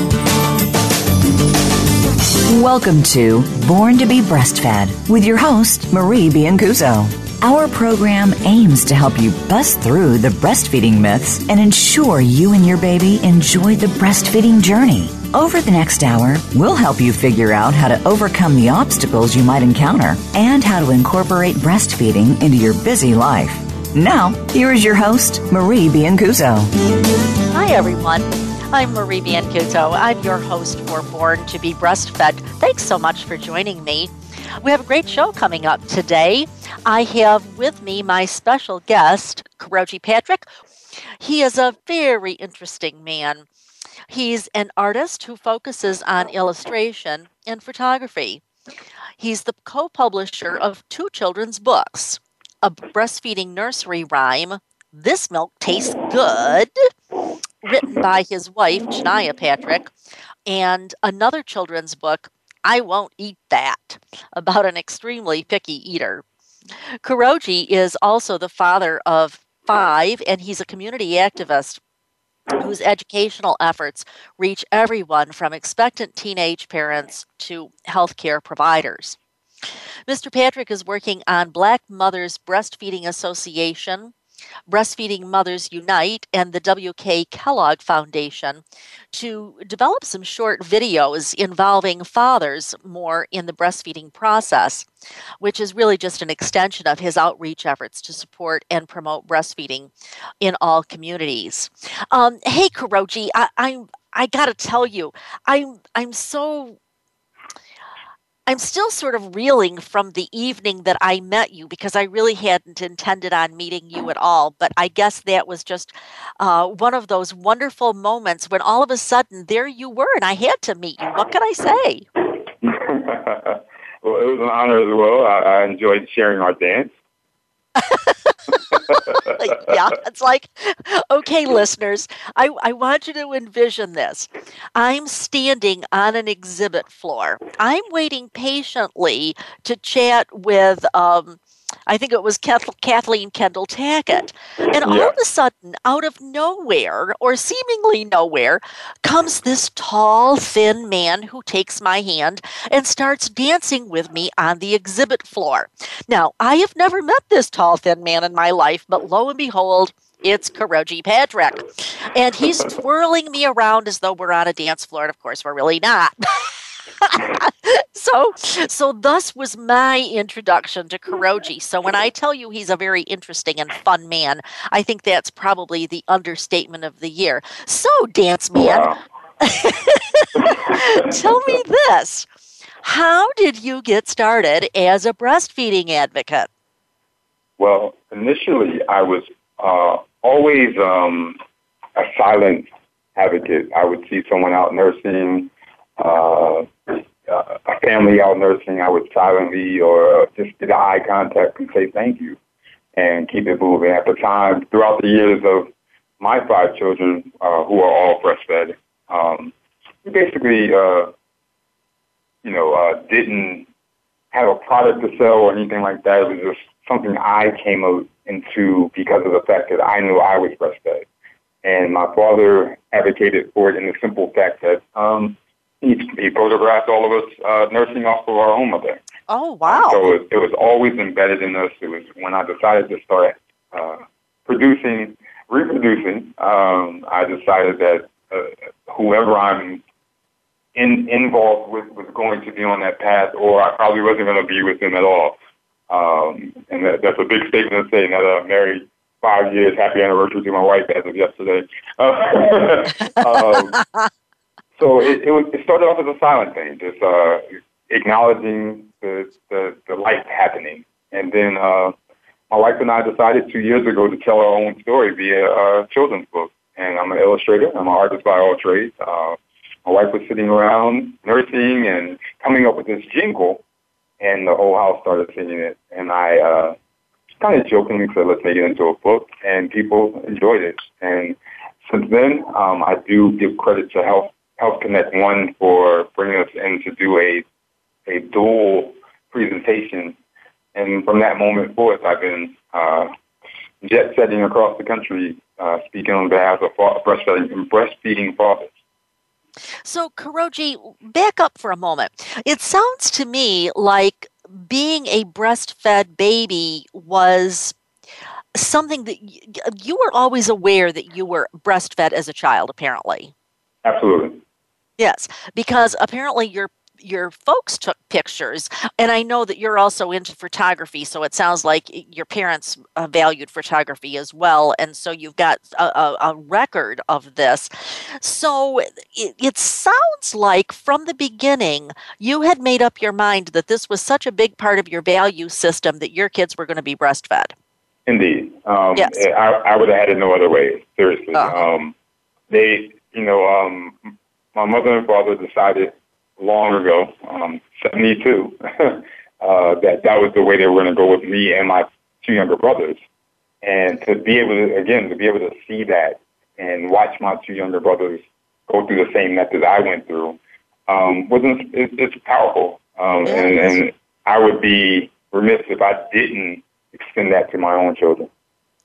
Welcome to Born to be Breastfed with your host, Marie Biancuzzo. Our program aims to help you bust through the breastfeeding myths and ensure you and your baby enjoy the breastfeeding journey. Over the next hour, we'll help you figure out how to overcome the obstacles you might encounter and how to incorporate breastfeeding into your busy life. Now, here is your host, Marie Biancuzzo. Hi, everyone. I'm Marie Biancuzzo. I'm your host for Born to be Breastfed. Thanks so much for joining me. We have a great show coming up today. I have with me my special guest, Kuroji Patrick. He is a very interesting man. He's an artist who focuses on illustration and photography. He's the co publisher of two children's books a breastfeeding nursery rhyme, This Milk Tastes Good, written by his wife, Chenniah Patrick, and another children's book, I Won't Eat That, about an extremely picky eater. Kuroji is also the father of five, and he's a community activist whose educational efforts reach everyone from expectant teenage parents to healthcare providers. Mr. Patrick is working on Black Mothers Breastfeeding Association, Breastfeeding Mothers Unite and the W.K. Kellogg Foundation to develop some short videos involving fathers more in the breastfeeding process, which is really just an extension of his outreach efforts to support and promote breastfeeding in all communities. Um, hey, Kuroji, I, I'm I gotta tell you, I'm I'm so I'm still sort of reeling from the evening that I met you because I really hadn't intended on meeting you at all. But I guess that was just uh, one of those wonderful moments when all of a sudden there you were and I had to meet you. What can I say? well, it was an honor as well. I, I enjoyed sharing our dance. yeah, it's like, okay, listeners, I, I want you to envision this. I'm standing on an exhibit floor. I'm waiting patiently to chat with um, I think it was Kathleen Kendall Tackett. And all of a sudden, out of nowhere, or seemingly nowhere, comes this tall, thin man who takes my hand and starts dancing with me on the exhibit floor. Now, I have never met this tall, thin man in my life, but lo and behold, it's Kuroji Patrick. And he's twirling me around as though we're on a dance floor, and of course, we're really not. so so thus was my introduction to Kuroji. So when I tell you he's a very interesting and fun man, I think that's probably the understatement of the year. So dance man, wow. tell me this. How did you get started as a breastfeeding advocate? Well, initially I was uh, always um, a silent advocate. I would see someone out nursing uh, a family out nursing, I would silently or just get eye contact and say thank you and keep it moving. At the time, throughout the years of my five children, uh, who are all breastfed, um, we basically, uh, you know, uh, didn't have a product to sell or anything like that. It was just something I came into because of the fact that I knew I was breastfed. And my father advocated for it in the simple fact that um, he, he photographed all of us uh, nursing off of our own mother. Oh wow! so it, it was always embedded in us. It was when I decided to start uh, producing, reproducing. Um, I decided that uh, whoever I'm in, involved with was going to be on that path, or I probably wasn't going to be with them at all. Um, and that, that's a big statement to say. Now that I'm married five years, happy anniversary to my wife as of yesterday. um, so it, it, was, it started off as a silent thing, just uh, acknowledging the, the, the life happening. And then uh, my wife and I decided two years ago to tell our own story via a children's book. And I'm an illustrator. I'm an artist by all trades. Uh, my wife was sitting around nursing and coming up with this jingle, and the whole house started singing it. And I uh, kind of jokingly said, let's make it into a book, and people enjoyed it. And since then, um, I do give credit to Health Health Connect One for bringing us in to do a a dual presentation. And from that moment forth, I've been uh, jet setting across the country, uh, speaking on behalf of breastfeeding, and breastfeeding fathers. So, Kuroji, back up for a moment. It sounds to me like being a breastfed baby was something that you were always aware that you were breastfed as a child, apparently. Absolutely. Yes, because apparently your your folks took pictures and i know that you're also into photography so it sounds like your parents uh, valued photography as well and so you've got a, a, a record of this so it, it sounds like from the beginning you had made up your mind that this was such a big part of your value system that your kids were going to be breastfed indeed um, yes. I, I would have had it no other way seriously uh-huh. um, they you know um, my mother and father decided long ago, um, 72, uh, that that was the way they were going to go with me and my two younger brothers. And to be able to, again, to be able to see that and watch my two younger brothers go through the same methods I went through, um, wasn't, it, it's powerful. Um, and, and I would be remiss if I didn't extend that to my own children.